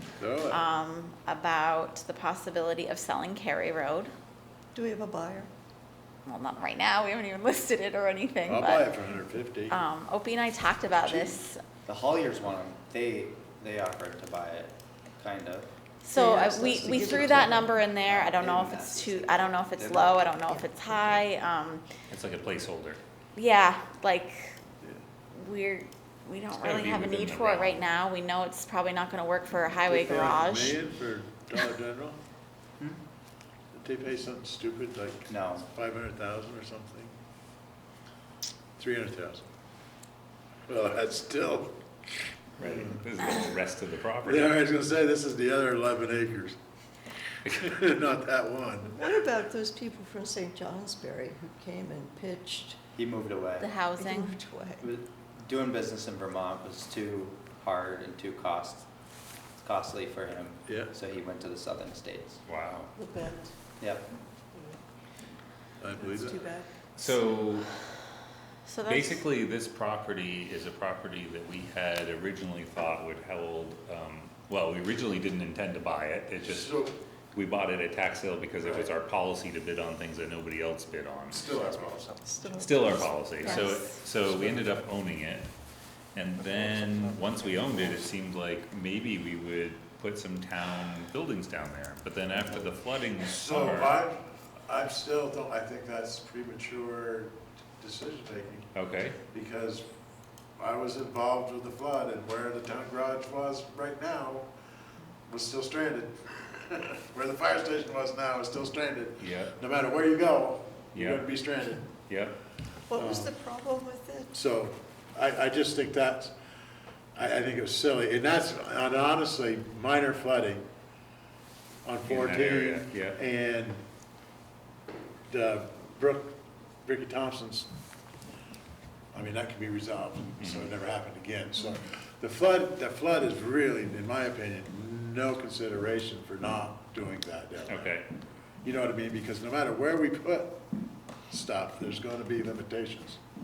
Throw it. um, about the possibility of selling Cary Road. Do we have a buyer? Well, not right now, we haven't even listed it or anything, I'll buy it Um, but, for hundred fifty. um, Opie and I talked about Gee. this The Holliers want 'em. They, they offered to buy it, kind of. So They uh, asked we, us to we give threw it that to them. number in there, I don't know if They it's asked too, us to. I don't know if it's They low, I looked. don't know if it's high, um, It's like a placeholder. yeah, like, we're, we don't gotta really be have a within need the for it realm. right now, we know it's probably not gonna work for a highway garage. Million for Dollar General? Hmm? Did they pay something stupid like No, five hundred thousand or something? Three hundred thousand. Well, that's still, This is the rest of the property. Mm-hmm. yeah, I was gonna say, this is the other eleven acres. Not that one. What about those people from St. Johnsbury who came and pitched? he moved away. The They housing, moved away. It was- Doing business in Vermont was too hard and too cost, costly for him. Yeah. So he went to the southern states. Wow. The band. Yep. I believe That's too it. bad. So so that's, basically, this property is a property that we had originally thought would hold, um, well, we originally didn't intend to buy it. It just, So- we bought it at tax sale because it was our policy to bid on things that nobody else bid on. Still our problem. Still. Still our policy, so, Yes. so we ended up owning it. And then, once we owned it, it seemed like maybe we would put some town buildings down there. But then after the flooding this So summer, I, I still don't, I think that's premature decision taking, okay, because I was involved with the flood, and where the town garage was right now was still stranded. Where the fire station was now is still stranded. yeah, No matter where you go, you're Yeah. gonna be stranded. yeah, What Um, was the problem with it? So I, I just think that's, I, I think it was silly, and that's, and honestly, minor flooding on In that area, fourteen. yeah. And the Brooke, Ricky Thompson's, I mean, that can be resolved, so Mm-hmm. it never happened again. So the flood, the flood is really, in my opinion, no consideration for not doing that down there. okay, You know what I mean? Because no matter where we put stuff, there's gonna be limitations.